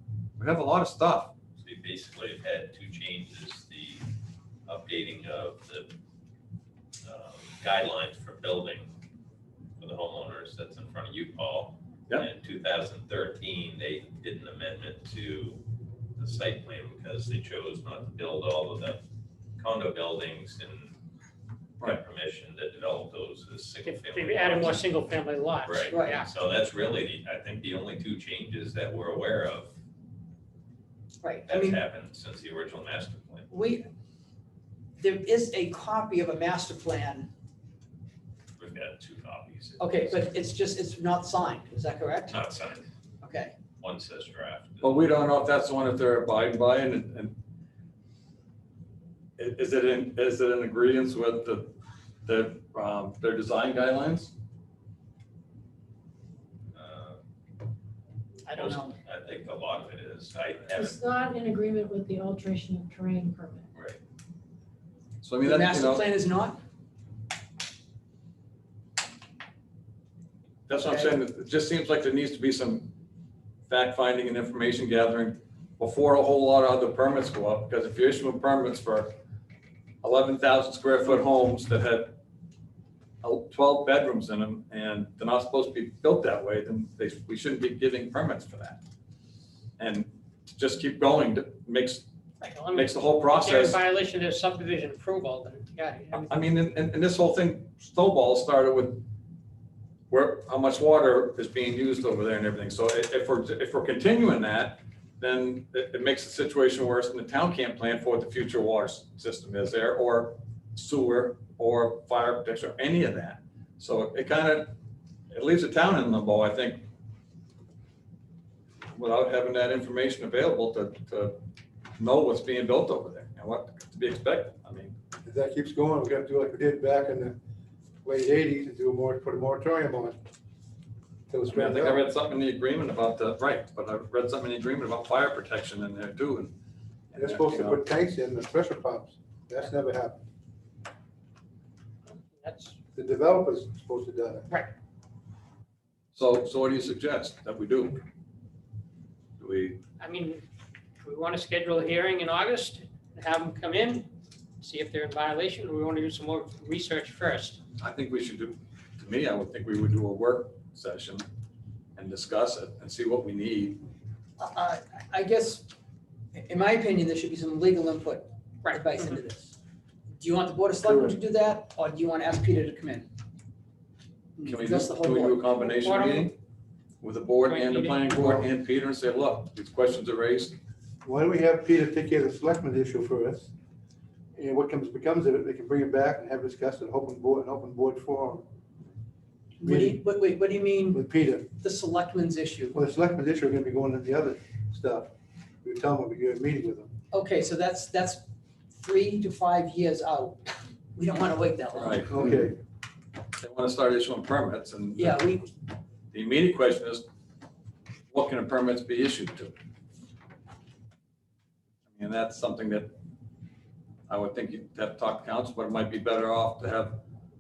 we have a lot of stuff. So we basically have had two changes, the updating of the uh, guidelines for building for the homeowners that's in front of you, Paul. Yep. And In two thousand thirteen, they did an amendment to the site plan because they chose not to build all of the condo buildings and Right. got permission to develop those as single If family. They've added more houses. single-family lots. Right. Right. Yeah. So that's really, the- I think, the only two changes that we're aware of Right, I that's mean, happened since the original master plan. we, there is a copy of a master plan, We've got two copies. okay, but it's just, it's not signed, is that correct? It's Not signed. Okay, One says draft. But we don't know if that's the one that they're abiding by and, and i- is it in, is it in agreeance with the, the, um, their design guidelines? Uh, I don't know. I think a lot of it is. I haven't, It's not in agreement with the alteration of terrain permit. right. So I mean, The that's, you master know, plan is not, that's what I'm saying. It just seems like there needs to be some fact finding and information gathering before a whole lot of other permits go up, because if you're issuing permits for eleven thousand square foot homes that had el- twelve bedrooms in them and they're not supposed to be built that way, then they, we shouldn't be giving permits for that. And to just keep going to- makes, Like, well, I mean, makes the whole if They're in process. violation of subdivision approval, then, yeah. I mean, I mean, and, and and this whole thing snowball started with where, how much water is being used over there and everything. So i- if we're, if we're continuing that, then it, it makes the situation worse and the town can't plan for what the future water s- system is there or sewer or fire protection or any of that. So it kind of, it leaves the town in limbo, I think, without having that information available to, to know what's being built over there and what to be expected. I mean, If that keeps going, we're gonna do like we did back in the late eighties and do a more, put a moratorium on it. Till it's I mean, I ramped think I up. read something in the agreement about the, right, but I read something in the agreement about fire protection in there too. and- and They're supposed you to know, put tanks in, the pressure pumps. That's never happened. That's, The developer's supposed to do that. So, so what do you suggest that we do? Do we, I mean, do we want to schedule a hearing in August, and have them come in, see if they're in violation, or we want to do some more research first? I think we should do, to me, I would think we would do a work session and discuss it and see what we need. I, Uh, I guess, in my opinion, there should be some legal input, Right. advice into this. Do you want the board of selectmen to do that, or do you want to ask Peter to come in? Can we, do That's the whole can we board. do a combination Why don't we- meeting with the board Joint and the meeting. planning board and Peter and say, look, these questions are raised. Why don't we have Peter take care of the selectmen's issue first? And what comes, becomes of it, they can bring it back and have it discussed at open board, an open board forum What do you, wait, wait, what do you mean, with Peter. the selectmen's issue? Well, the selectmen's issue are gonna be going to the other stuff. We tell them, we're gonna meeting with them. Okay, so that's, that's three to five years out. We don't want to wait that long. Right. Okay. They want to start issuing permits and Yeah, we, the immediate question is, what can a permits be issued to? And that's something that I would think you'd have to talk to council, but it might be better off to have